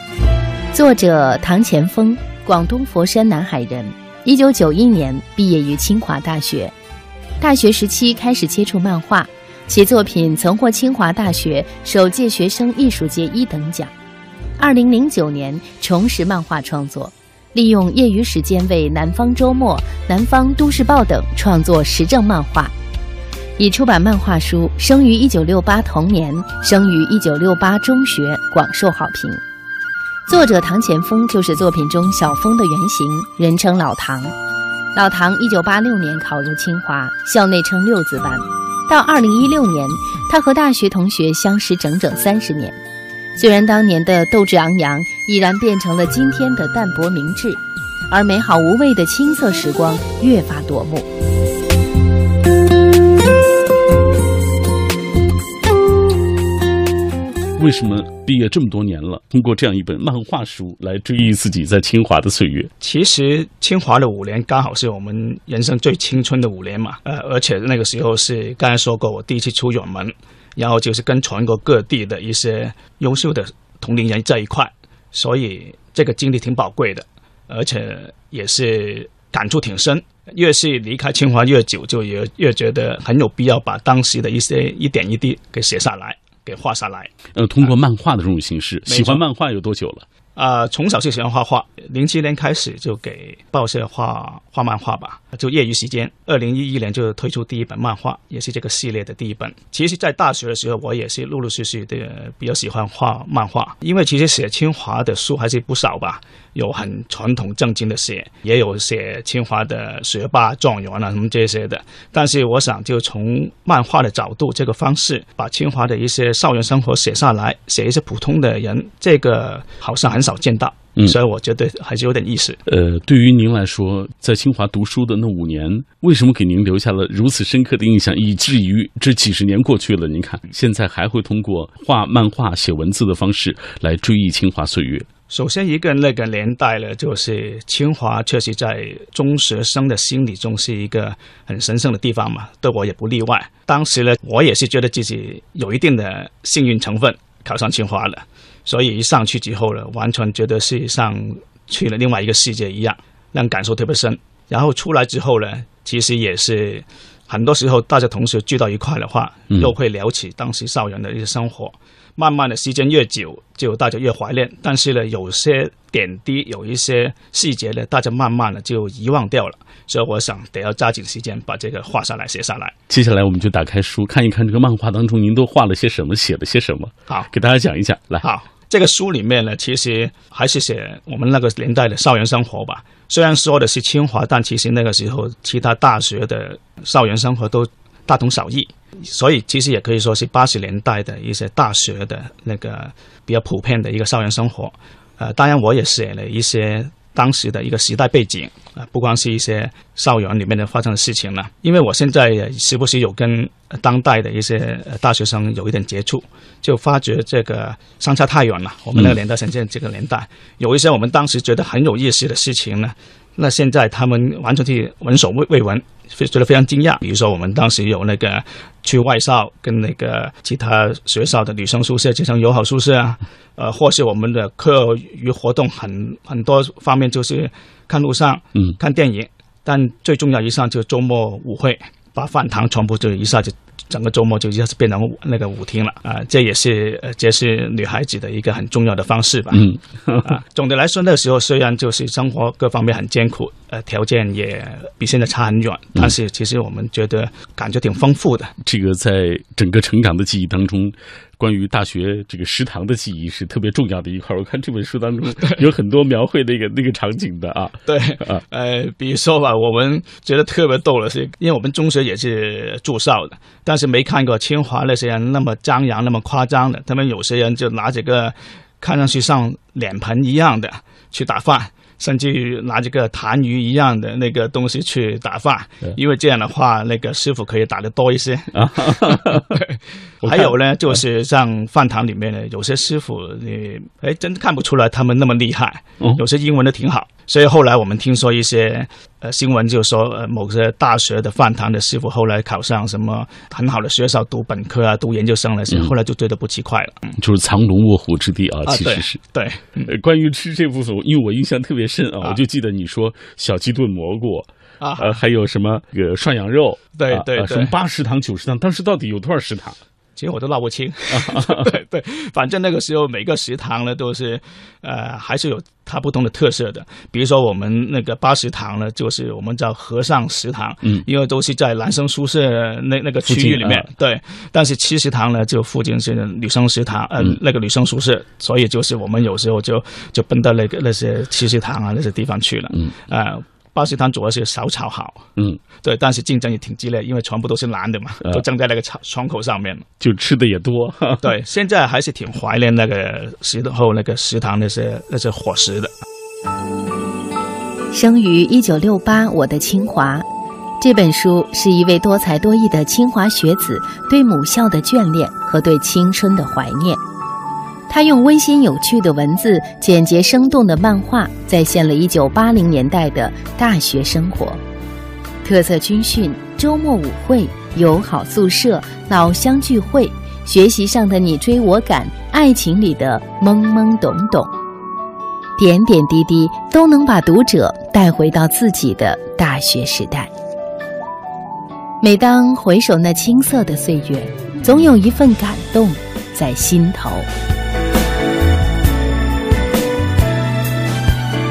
作者唐前锋，广东佛山南海人，一九九一年毕业于清华大学。大学时期开始接触漫画，其作品曾获清华大学首届学生艺术节一等奖。二零零九年重拾漫画创作，利用业余时间为《南方周末》《南方都市报》等创作时政漫画。已出版漫画书《生于一九六八童年》《生于一九六八中学》广受好评。作者唐前锋就是作品中小峰的原型，人称老唐。老唐一九八六年考入清华，校内称六字班。到二零一六年，他和大学同学相识整整三十年。虽然当年的斗志昂扬已然变成了今天的淡泊明志，而美好无畏的青涩时光越发夺目。为什么毕业这么多年了，通过这样一本漫画书来追忆自己在清华的岁月？其实清华的五年刚好是我们人生最青春的五年嘛，呃，而且那个时候是刚才说过，我第一次出远门，然后就是跟全国各地的一些优秀的同龄人在一块，所以这个经历挺宝贵的，而且也是感触挺深。越是离开清华越久，就越越觉得很有必要把当时的一些一点一滴给写下来，给画下来。呃，通过漫画的这种形式，错喜欢漫画有多久了？啊、从小就喜欢画画，零七年开始就给报社画画漫画吧，就业余时间。二零一一年就推出第一本漫画，也是这个系列的第一本。其实，在大学的时候，我也是陆陆续续的比较喜欢画漫画，因为其实写清华的书还是不少吧，有很传统正经的写，也有写清华的学霸状元啊什么这些的。但是我想，就从漫画的角度这个方式，把清华的一些校园生活写下来，写一些普通的人，这个好像很少见到，嗯所以我觉得还是有点意思。呃，对于您来说，在清华读书的那五年，为什么给您留下了如此深刻的印象，以至于这几十年过去了，您看现在还会通过画漫画、写文字的方式来追忆清华岁月？首先，一个那个年代呢，就是清华确实在中学生的心理中是一个很神圣的地方嘛，对我也不例外。当时呢，我也是觉得自己有一定的幸运成分，考上清华了，所以一上去之后呢，完全觉得是像去了另外一个世界一样，让感受特别深。然后出来之后呢，其实也是很多时候大家同学聚到一块的话，嗯又会聊起当时校园的一些生活。慢慢的时间越久，就大家越怀念。但是呢，有些点滴，有一些细节呢，大家慢慢的就遗忘掉了。所以我想得要抓紧时间把这个画下来、写下来。接下来我们就打开书看一看这个漫画当中您都画了些什么，写了些什么，好，给大家讲一讲。来，好，啊这个书里面呢，其实还是写我们那个年代的校园生活吧。虽然说的是清华，但其实那个时候其他大学的校园生活都大同小异，所以其实也可以说是八十年代的一些大学的那个比较普遍的一个校园生活。呃，当然我也写了一些当时的一个时代背景啊、呃不光是一些校园里面的发生的事情了，因为我现在也时不时有跟呃当代的一些呃大学生有一点接触，就发觉这个相差太远了。我们那个年代，现在这个年代，有一些我们当时觉得很有意思的事情呢，那现在他们完全是闻所未未闻，非觉得非常惊讶。比如说，我们当时有那个去外校跟那个其他学校的女生宿舍结成友好宿舍啊，呃，或是我们的课余活动很很多方面就是看录像、嗯看电影，但最重要一项就是周末舞会，把饭堂全部就一下就整个周末就一下子变成舞那个舞厅了啊、这也是呃这是女孩子的一个很重要的方式吧。嗯啊， 总的来说，那个时候虽然就是生活各方面很艰苦，呃，条件也比现在差很远，嗯但是其实我们觉得感觉挺丰富的。这个在整个成长的记忆当中，关于大学这个食堂的记忆是特别重要的一块儿。我看这本书当中有很多描绘那个那个场景的啊，对啊，呃，比如说吧，我们觉得特别逗的是，因为我们中学也是住校的，但是没看过清华那些人那么张扬、那么夸张的。他们有些人就拿着个看上去像脸盆一样的去打饭，甚至于拿着个痰盂一样的那个东西去打饭对，因为这样的话，那个师傅可以打得多一些。 啊我还看有呢，就是像饭堂里面呢，有些师傅，你哎，真看不出来他们那么厉害哦，有些英文的挺好。所以后来我们听说一些呃新闻，就说呃某些大学的饭堂的师傅后来考上什么很好的学校读本科啊，读研究生那些，嗯后来就觉得不奇怪了。就是藏龙卧虎之地啊，啊其实是。对，嗯呃关于吃这部分，因为我印象特别深啊，啊我就记得你说小鸡炖蘑菇，啊，呃，还有什么呃涮羊肉，对啊对啊对什么八食堂、九食堂，当时到底有多少食堂？其实我都闹 不清。对对，反正那个时候每个食堂呢都是，呃，还是有它不同的特色的。比如说我们那个八食堂呢，就是我们叫和尚食堂，嗯因为都是在男生宿舍那那个附区近域里面。啊对，但是七食堂呢，就附近是女生食堂，呃，嗯那个女生宿舍，所以就是我们有时候就就奔到那个那些七食堂啊那些地方去了。嗯，呃，八食堂主要是小炒好。嗯，对，但是竞争也挺激烈，因为全部都是男的嘛，啊都站在那个窗窗口上面。就吃的也多，哈哈对，现在还是挺怀念那个时候那个食堂那些那些伙食的。生于一九六八，我的清华。这本书是一位多才多艺的清华学子对母校的眷恋和对青春的怀念。他用温馨有趣的文字、简洁生动的漫画，再现了1980年代的大学生活：特色军训、周末舞会、友好宿舍、老乡聚会、学习上的你追我赶、爱情里的懵懵懂懂。点点滴滴都能把读者带回到自己的大学时代。每当回首那青涩的岁月，总有一份感动在心头。